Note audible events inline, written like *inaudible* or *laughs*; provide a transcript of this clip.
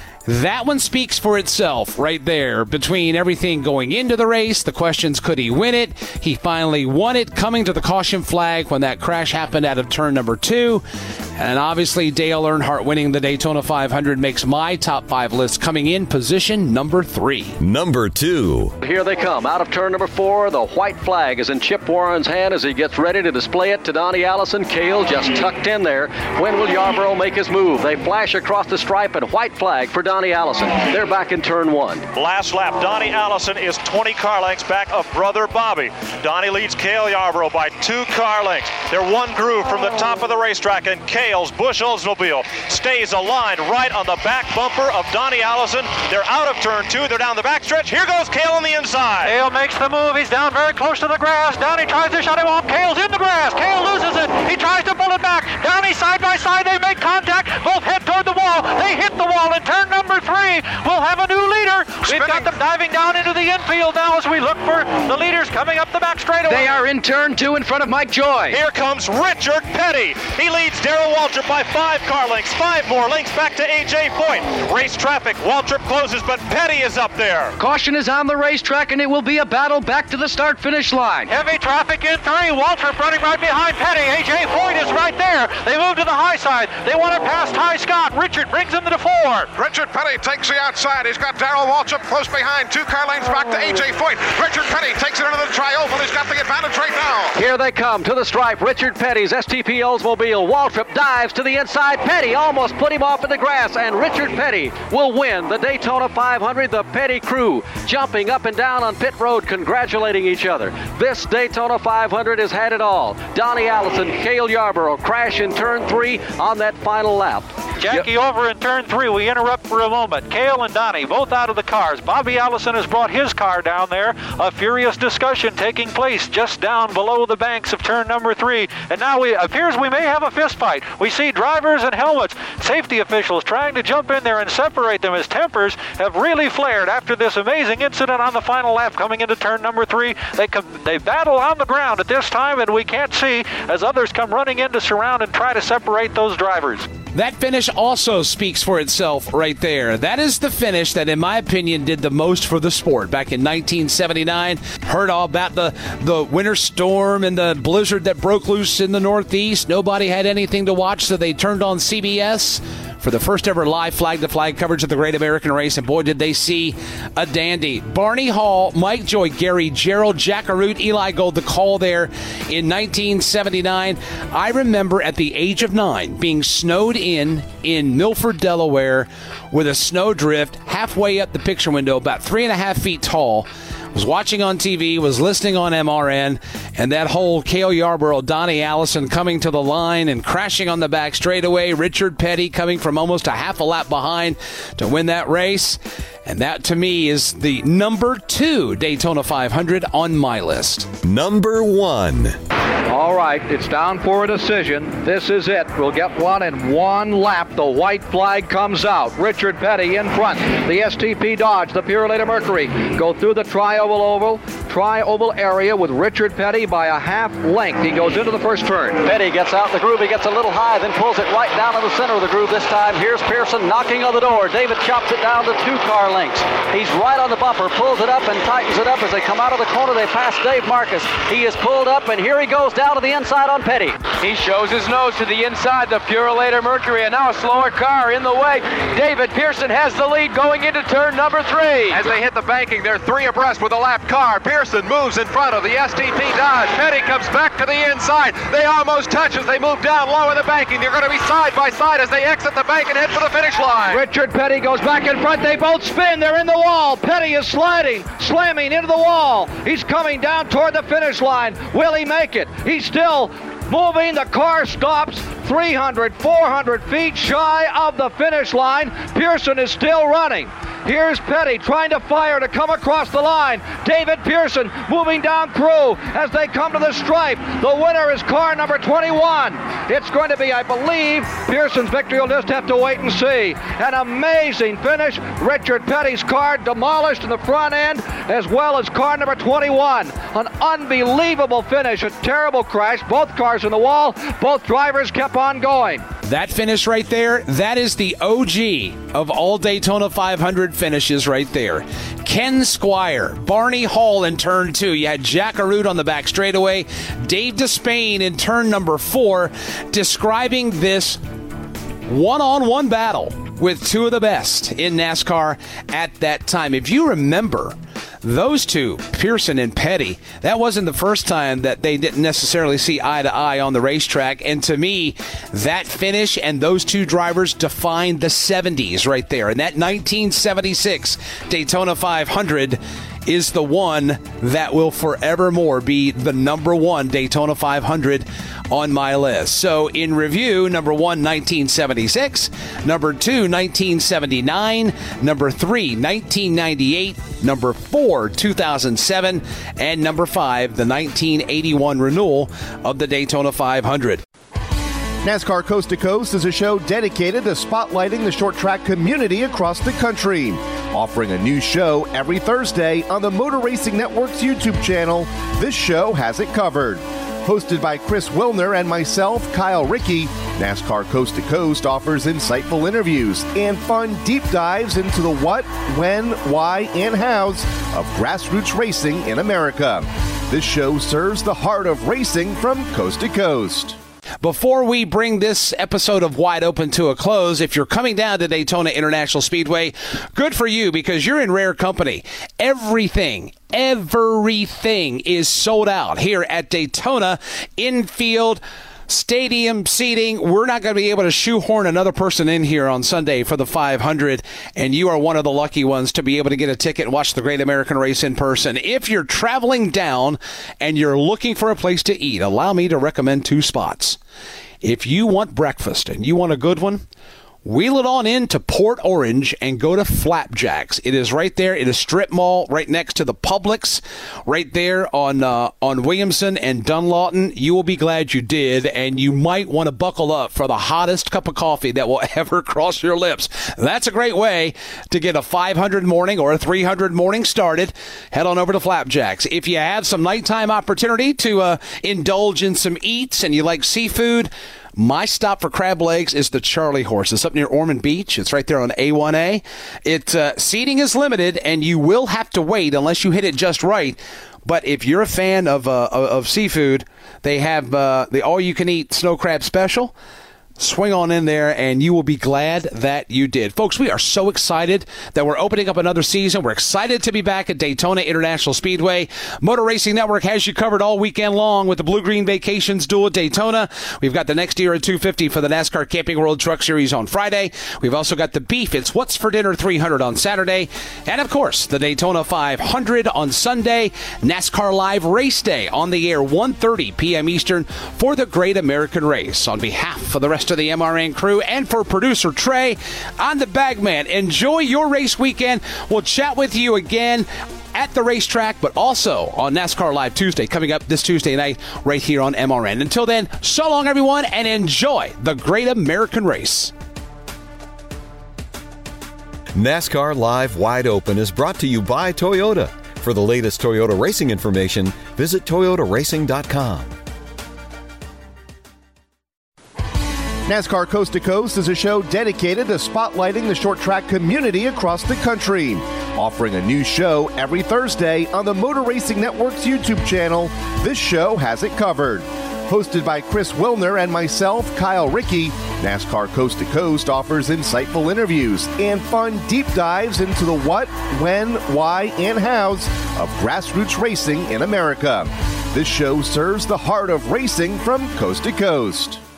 That one speaks for itself right there. Between everything going into the race, the questions could he win it? He finally won it, coming to the caution flag when that crash happened out of turn number two. And obviously, Dale Earnhardt winning the Daytona 500 makes my top five list, coming in position number three. Number two. Here they come. Out of turn number four, the white flag is in Chip Warren's hand as he gets ready to display it to Donnie Allison. Cale just tucked in there. When will Yarborough make his move? They flash across the stripe and white flag for Donnie Allison. They're back in turn one. Last lap, Donnie Allison is 20 car lengths back of brother Bobby. Donnie leads Cale Yarborough by two car lengths. They're one groove from the top of the racetrack, and Cale's Busch Oldsmobile stays aligned right on the back bumper of Donnie Allison. They're out of turn two. They're down the backstretch. Here goes Cale on the inside. Cale makes the move. He's down very close to the grass. Donnie tries to shut him off. Cale's in the grass. Cale loses it. He tries to pull it back. Donnie side by side. They make contact. Both head toward the wall. They hit the wall. And turn number three will have a new leader. We've got them diving down into the infield now as we look for the leaders coming up the back straightaway. They are in turn two in front of Mike Joy. Here comes Richard Petty. He leads Darrell Waltrip by five car lengths. Five more lengths back to A.J. Foyt. Race traffic. Waltrip closes, but Petty is up there. Caution is on the racetrack, and it will be a battle back to the start finish line. Heavy traffic in three. Waltrip running right behind Petty. A.J. Foyt is right there. They move to the high side. They want to pass Tighe Scott. Richard brings them to the four. Richard Petty takes the outside. He's got Darrell Waltrip close behind. Two car lengths back to A.J. Foyt. Richard Petty takes it into the tri-oval. He's got the advantage right now. Here they come to the stripe. Richard Petty's STP Oldsmobile. Waltrip dives to the inside. Petty almost put him off in the grass, and Richard Petty will win the Daytona 500. The Petty crew jumping up and down on pit road, congratulating each other. This Daytona 500 has had it all. Donnie Allison, Cale Yarborough crash in turn three on that final lap. Jackie over in turn three. We interrupt for a moment. Cale and Donnie both out of the cars. Bobby Allison has brought his car down there. A furious discussion taking place just down below the banks of turn number three. And now it appears we may have a fist fight. We see drivers and helmets, safety officials trying to jump in there and separate them as tempers have really flared after this amazing incident on the final lap coming into turn number three. They com- they battle on the ground at this time, and we can't see as others come running in to surround and try to separate those drivers. That finish also speaks for itself right there. That is the finish that, in my opinion, did the most for the sport back in 1979. Heard all about the, the winter storm and the blizzard that broke loose in the Northeast. Nobody had anything to watch, so they turned on CBS for the first ever live flag to flag coverage of the Great American Race, and boy, did they see a dandy. Barney Hall, Mike Joy, Gary Gerould, Jack Arute, Eli Gold, the call there in 1979. I remember at the age of nine being snowed in in Milford, Delaware, with a snowdrift halfway up the picture window, about three and a half feet tall was watching on TV, was listening on MRN, and that whole Cale Yarborough, Donnie Allison coming to the line and crashing on the back straightaway. Richard Petty coming from almost a half a lap behind to win that race. And that to me is the number two Daytona 500 on my list. Number one. All right, it's down for a decision. This is it. We'll get one in one lap. The white flag comes out. Richard Petty in front. The STP Dodge, the Purolator Mercury go through the tri-oval oval, tri-oval area with Richard Petty by a half length. He goes into the first turn. Petty gets out the groove. He gets a little high, then pulls it right down in the center of the groove this time. Here's Pearson knocking on the door. David chops it down to two car lengths. He's right on the bumper, pulls it up and tightens it up as they come out of the corner. They pass Dave Marcis. He is pulled up, and here he goes down to the inside on Petty. He shows his nose to the inside, the Purolator Mercury, and now a slower car in the way. David Pearson has the lead going into turn number three. As they hit the banking, they're three abreast with a lap car. Pearson moves in front of the STP Dodge. Petty comes back to the inside. They almost touch as they move down low in the banking. They're going to be side by side as they exit the bank and head for the finish line. Richard Petty goes back in front. They both spin. They're in the wall. Petty is sliding, slamming into the wall. He's coming down toward the finish line. Will he make it? He's still moving. The car stops 300, 400 feet shy of the finish line. Pearson is still running. Here's Petty trying to fire to come across the line. David Pearson moving down crew as they come to the stripe. The winner is car number 21. It's going to be, I believe, Pearson's victory. You'll just have to wait and see. An amazing finish. Richard Petty's car demolished in the front end, as well as car number 21. An unbelievable finish. A terrible crash. Both cars in the wall. Both drivers kept on going. That finish right there, that is the OG of all Daytona 500 finishes right there. Ken Squier, Barney Hall in turn two. You had Jack Arute on the back straightaway, Dave Despain in turn number four, describing this one on one battle with two of the best in NASCAR at that time. If you remember, those two, Pearson and Petty, that wasn't the first time that they didn't necessarily see eye to eye on the racetrack. And to me, that finish and those two drivers defined the 70s right there. And that 1976 Daytona 500 is the one that will forevermore be the number one Daytona 500 on my list. So, in review, number one, 1976, number two, 1979, number three, 1998, number four, 2007, and number five, the 1981 renewal of the Daytona 500. NASCAR Coast to Coast is a show dedicated to spotlighting the short track community across the country. Offering a new show every Thursday on the Motor Racing Network's YouTube channel, this show has it covered. Hosted by Chris Wilner and myself, Kyle Rickey, NASCAR Coast to Coast offers insightful interviews and fun deep dives into the what, when, why, and hows of grassroots racing in America. This show serves the heart of racing from coast to coast. Before we bring this episode of Wide Open to a close, if you're coming down to Daytona International Speedway, good for you because you're in rare company. Everything, everything is sold out here at Daytona infield stadium seating. We're not going to be able to shoehorn another person in here on Sunday for the 500, and you are one of the lucky ones to be able to get a ticket and watch the Great American Race in person. If you're traveling down and you're looking for a place to eat, allow me to recommend two spots. If you want breakfast and you want a good one, Wheel it on into Port Orange and go to Flapjacks. It is right there in a strip mall, right next to the Publix, right there on uh, on Williamson and Dunlawton. You will be glad you did, and you might want to buckle up for the hottest cup of coffee that will *laughs* ever cross your lips. That's a great way to get a 500 morning or a 300 morning started. Head on over to Flapjacks. If you have some nighttime opportunity to uh, indulge in some eats and you like seafood. My stop for crab legs is the Charlie Horse. It's up near Ormond Beach. It's right there on A1A. It uh, seating is limited, and you will have to wait unless you hit it just right. But if you're a fan of uh, of seafood, they have uh, the all you can eat snow crab special swing on in there and you will be glad that you did. Folks, we are so excited that we're opening up another season. We're excited to be back at Daytona International Speedway. Motor Racing Network has you covered all weekend long with the Blue Green Vacations Duel at Daytona. We've got the NextEra 250 for the NASCAR Camping World Truck Series on Friday. We've also got the Beef. It's What's for Dinner 300 on Saturday. And of course, the Daytona 500 on Sunday. NASCAR Live Race Day on the air 1.30 p.m. Eastern for the Great American Race. On behalf of the rest of the MRN crew and for producer Trey, I'm the Bagman. Enjoy your race weekend. We'll chat with you again at the racetrack, but also on NASCAR Live Tuesday, coming up this Tuesday night right here on MRN. Until then, so long, everyone, and enjoy the great American race. NASCAR Live Wide Open is brought to you by Toyota. For the latest Toyota racing information, visit toyotaracing.com. NASCAR Coast to Coast is a show dedicated to spotlighting the short track community across the country. Offering a new show every Thursday on the Motor Racing Network's YouTube channel, this show has it covered. Hosted by Chris Wilner and myself, Kyle Rickey, NASCAR Coast to Coast offers insightful interviews and fun deep dives into the what, when, why, and hows of grassroots racing in America. This show serves the heart of racing from coast to coast.